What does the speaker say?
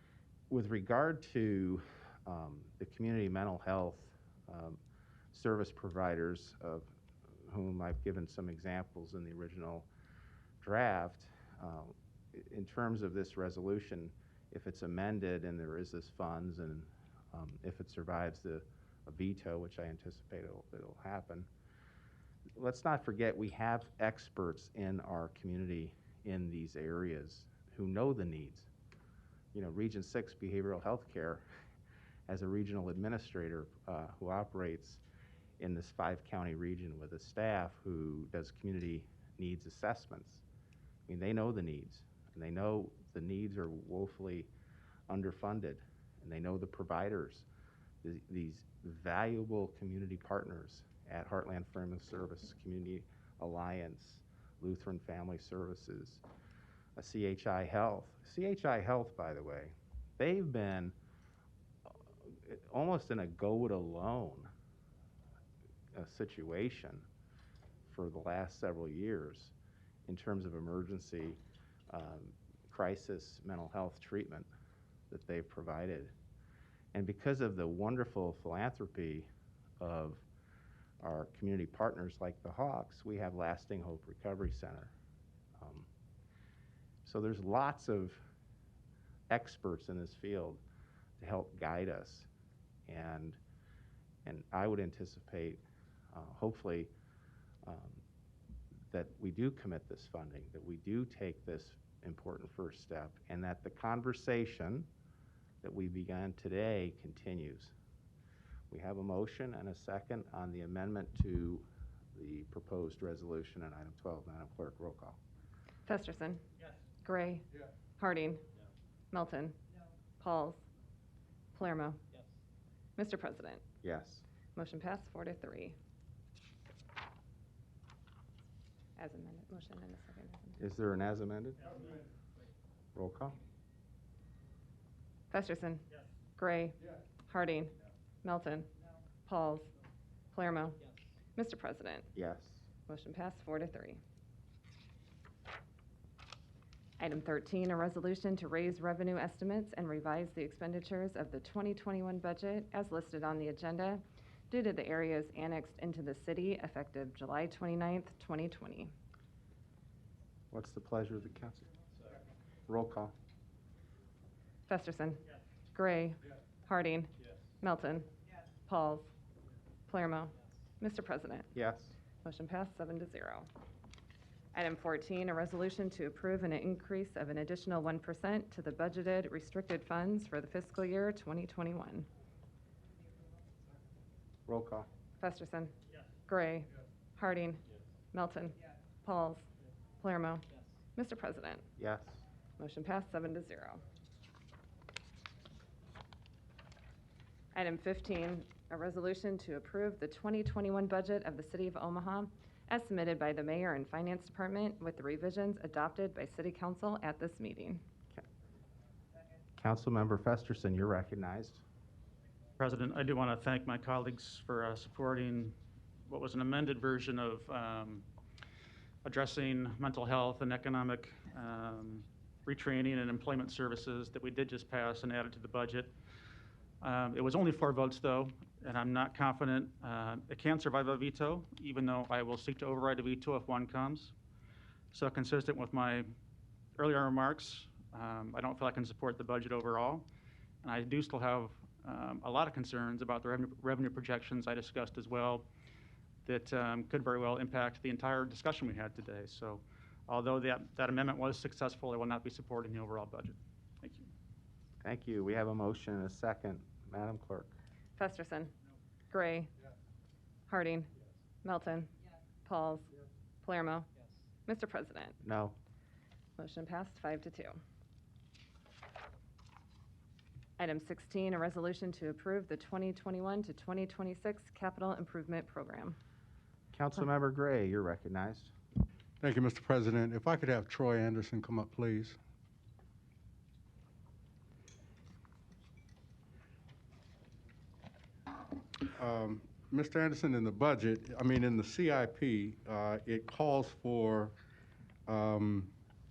With regard to um, the community mental health um, service providers, of whom I've given some examples in the original draft, uh, i- in terms of this resolution, if it's amended and there is this funds, and um, if it survives the a veto, which I anticipate it'll, it'll happen, let's not forget we have experts in our community in these areas who know the needs. You know, Region Six Behavioral Health Care has a regional administrator uh, who operates in this five-county region with a staff who does community needs assessments. I mean, they know the needs, and they know the needs are woefully underfunded, and they know the providers, the- these valuable community partners at Heartland Firm of Service, Community Alliance, Lutheran Family Services, uh, CHI Health. CHI Health, by the way, they've been uh, almost in a go-it-alone uh, situation for the last several years in terms of emergency um, crisis mental health treatment that they've provided. And because of the wonderful philanthropy of our community partners like the Hawks, we have Lasting Hope Recovery Center. Um, so there's lots of experts in this field to help guide us. And, and I would anticipate, uh, hopefully, um, that we do commit this funding, that we do take this important first step, and that the conversation that we began today continues. We have a motion and a second on the amendment to the proposed resolution on item 12. Madam Clerk, roll call. Festerson. Yes. Gray. Yeah. Harding. Melton. Pauls. Palermo. Yes. Mr. President, Yes. motion passed four to three. As amended, motion and a second. as amended. Is there an as amended? Roll call. Festerson. Yes. Gray. Yeah. Harding. Melton. Pauls. Palermo. Mr. President, Yes. Motion passed four to three. Item 13, a resolution to raise revenue estimates and revise the expenditures of the 2021 budget as listed on the agenda due to the areas annexed into the city effective July 29th, 2020. What's the pleasure of the council? Roll call. Festerson. Gray. Yeah. Harding. Yes. Melton. Pauls. Palermo. Mr. President. Yes. Motion passed, seven to zero. Item 14, a resolution to approve an increase of an additional 1% to the budgeted restricted funds for the fiscal year 2021. Roll call. Festerson. Gray. Harding. Melton. Pauls. Palermo. Mr. President, Yes. motion passed, seven to zero. Item 15, a resolution to approve the 2021 budget of the City of Omaha as submitted by the Mayor and Finance Department with the revisions adopted by City Council at this meeting. Councilmember Festerson, you're recognized. President, I do want to thank my colleagues for uh, supporting what was an amended version of um, addressing mental health and economic um, retraining and employment services that we did just pass and added to the budget. Um, It was only four votes, though, and I'm not confident. uh, It can survive a veto, even though I will seek to override a veto if one comes. So consistent with my earlier remarks, um, I don't feel I can support the budget overall. And I do still have um, a lot of concerns about the revenue- revenue projections I discussed as well that um, could very well impact the entire discussion we had today. So although that that amendment was successful, I will not be supporting the overall budget. Thank you. Thank you. We have a motion and a second. Madam Clerk. Festerson. Gray. Harding. Melton. Pauls. Palermo. Mr. President, No. motion passed five to two. Item 16, a resolution to approve the 2021 to 2026 capital improvement program. Councilmember Gray, you're recognized. Thank you, Mr. President. If I could have Troy Anderson come up, please. Um, Mr. Anderson, in the budget, I mean, in the CIP, uh, it calls for um,